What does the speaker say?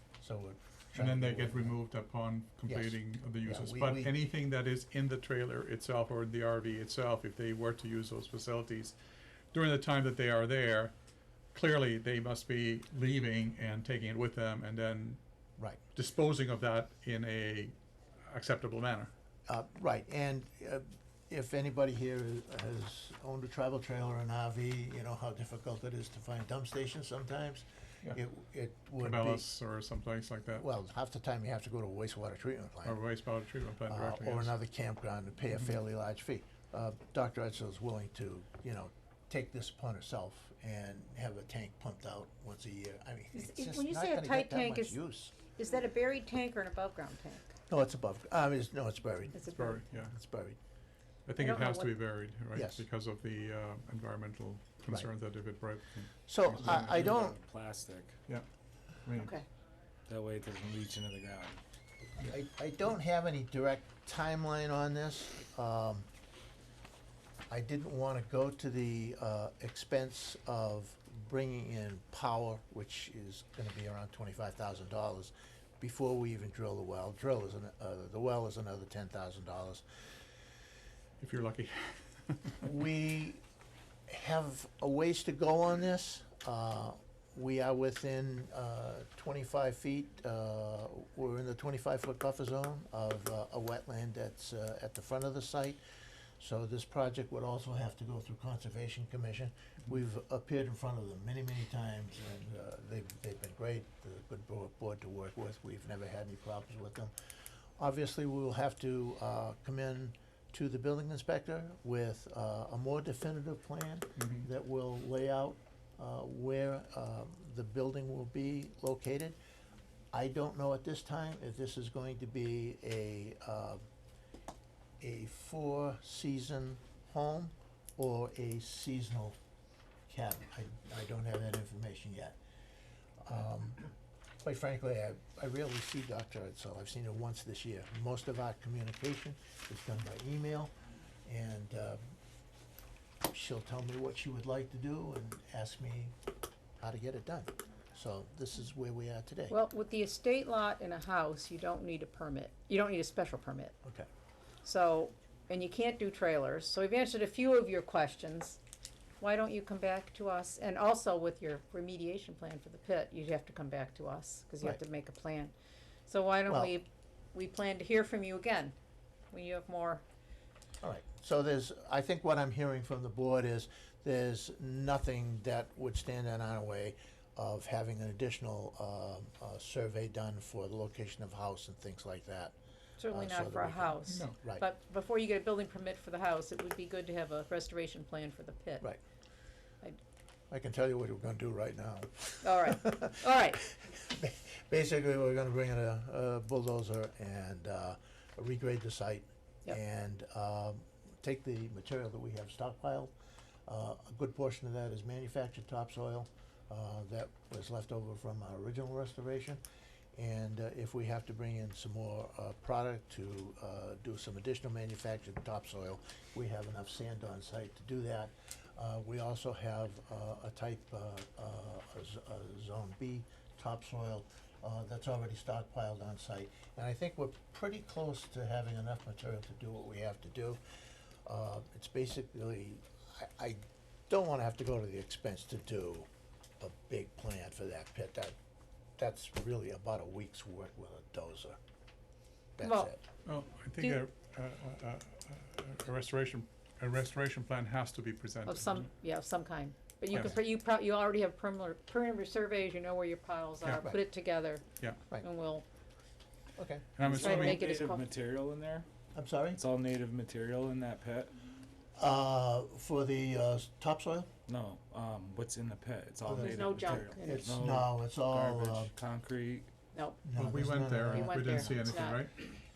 So we're And trying then to they do get it. removed upon completing the Yeah, uses. we- But we- anything that is in the trailer itself or in the RV itself, if they were to use those facilities during the time that they are there, clearly they must be leaving and taking it with them and then Right. disposing of that in a acceptable manner. Uh, right, and, uh, if anybody here has owned a travel trailer or an RV, you know how difficult it is to find dump stations sometimes. Yeah. It, it would be, Cabela's or someplace like that, or well, half the time you have to go to a wastewater treatment Oh, plant. wastewater treatment plant uh, directly, Or yes. another campground and pay a Mhm. fairly large fee. Uh, Dr. Edsel is willing to, you know, take this upon herself and have a tank pumped out once a year. I mean, Is- it's if- just when you not say a gonna get tight that tank, much is- use. Is that a buried tank or an above ground tank? No, it's above, uh, it's, no, it's buried. It's a Buried, yeah. It's buried. I think I it don't know has to what- be buried, right? Yes. Because of the uh, environmental concerns that if it broke, So It's I, not I good. don't, Plastic, I mean, Okay, that way it doesn't leach into the ground. I, I don't have any direct timeline on this. Um, I didn't wanna go to the, uh, expense of bringing in power, which is gonna be around twenty-five thousand dollars, before we even drill the well. Drill is, an- uh, the well is another ten thousand dollars. if you're lucky. We have a ways to go on this. Uh, We are within uh, 25 feet, uh, we're in the 25-foot buffer zone of uh, a wetland that's uh, at the front of the site. So this project would also have to go through Conservation Commission. We've appeared in front of them many, many times, and uh, they've, they've been great, they're a good bo- board to work with. We've never had any problems with them. Obviously, we will have to uh, come in to the building inspector with uh, a more definitive plan Mhm. that will lay out uh, where um, the building will be located. I don't know at this time if this is going to be a, uh, a four-season home or a seasonal cabin. I, I don't have that information yet. Um, Quite frankly, I, I rarely see Dr. Edsel. I've seen her once this year. Most of our communication is done by email, and um, she'll tell me what she would like to do and ask me how to get it done. So this is where we are today. well, with the estate lot and a house, you don't need a permit, you don't need a special permit, Okay, so, and you can't do trailers, so we've answered a few of your questions. Why don't you come back to us, and also with your remediation plan for the pit, you'd have to come back to us, cause you have Right. to make a plan. So why don't Well- we, we plan to hear from you again, when you have more, all right. So there's, I think what I'm hearing from the board is there's nothing that would stand in our way of having an additional um, uh, survey done for the location of house and things like that. certainly Uh, so not that for a we can- house. No. Right. But before you get a building permit for the house, it would be good to have a restoration plan for the pit. Right. I- I can tell you what we're gonna do right now. All right, all right, Basically, we're gonna bring in a, a bulldozer and, uh, regrade the site. Yep. And, um, take the material that we have stockpiled. Uh, a good portion of that is manufactured topsoil, uh, that was left over from our original restoration. And, uh, if we have to bring in some more, uh, product to, uh, do some additional manufactured topsoil, we have enough sand on site to do that. Uh, we also have, uh, a type, uh, uh, a z- a zone B topsoil, uh, that's already stockpiled on site. And I think we're pretty close to having enough material to do what we have to do. Uh, it's basically, I, I don't wanna have to go to the expense to do a big plan for that pit. That, that's really about a week's work with a dozer. That's Well, it. Well, I think a, Do- a, a- a- a restoration, a restoration plan has to be presented. of some, yeah, of some kind, but you can, Yes. pr- you pro- you already have perimeter, perimeter surveys, you know where your piles Yeah. are, put it together. Yeah. Right. And we'll, Okay, And I'm That's right, assuming, make it as Native co- material in there? I'm sorry, It's all native material in that pit? uh, for the, uh, s- topsoil, No, um, what's in the pit? It's Oh, all there's native no material. junk in it. it's, no, it's all, uh, Garbage, concrete. no, no, well, we there's none went of there that. We and we went didn't there. see It's anything, not- right?